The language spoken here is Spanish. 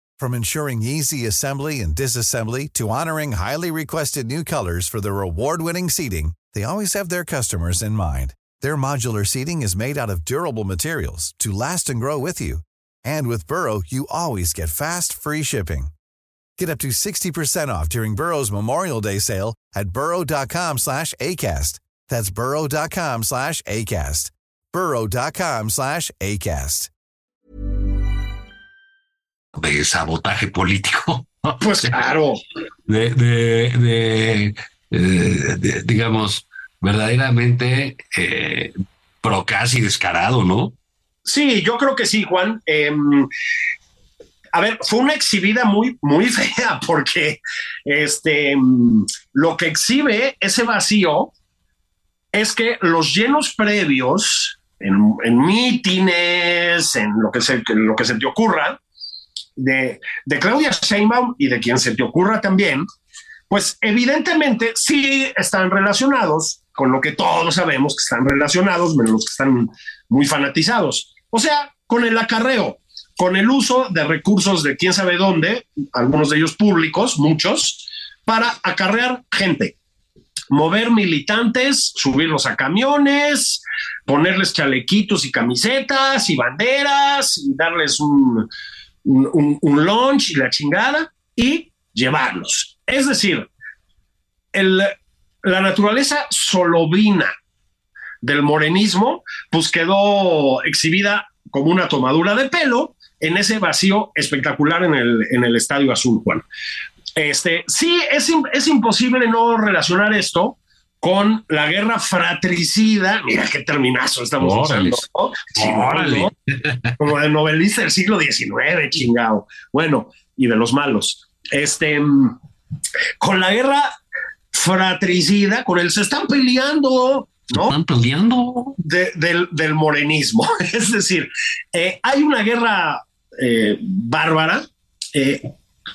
From ensuring easy assembly and disassembly to honoring highly requested new colors for their award-winning seating, they always have their customers in mind. Their modular seating is made out of durable materials to last and grow with you. And with Burrow, you always get fast, free shipping. Get up to 60% off during Burrow's Memorial Day sale at burrow.com slash ACAST. That's burrow.com slash ACAST. burrow.com slash ACAST. De sabotaje político. Pues claro. De, de, de, eh, de digamos, verdaderamente eh, procas y descarado, ¿no? Sí, yo creo que sí, Juan. Eh, a ver, fue una exhibida muy, muy fea porque este, lo que exhibe ese vacío es que los llenos previos en, en mítines, en lo que se, lo que se te ocurra, de, de Claudia Sheinbaum y de quien se te ocurra también, pues evidentemente sí están relacionados con lo que todos sabemos que están relacionados, menos los que están muy fanatizados. O sea, con el acarreo, con el uso de recursos de quién sabe dónde, algunos de ellos públicos, muchos, para acarrear gente, mover militantes, subirlos a camiones, ponerles chalequitos y camisetas y banderas, y darles un, un, un, lunch y la chingada y llevarlos. Es decir, el, la naturaleza solovina del morenismo, pues quedó exhibida como una tomadura de pelo en ese vacío espectacular en el, en el Estadio Azul, Juan. Este, sí, es, es imposible no relacionar esto con la guerra fratricida. Mira qué terminazo estamos Órale. usando. ¿no? Órale. ¿no? Como de novelista del siglo XIX, chingado. Bueno, y de los malos. Este, mm, con la guerra fratricida, con él se están peleando, ¿no? Están peleando. de- del, del morenismo. Es decir, eh, hay una guerra eh, bárbara. eh,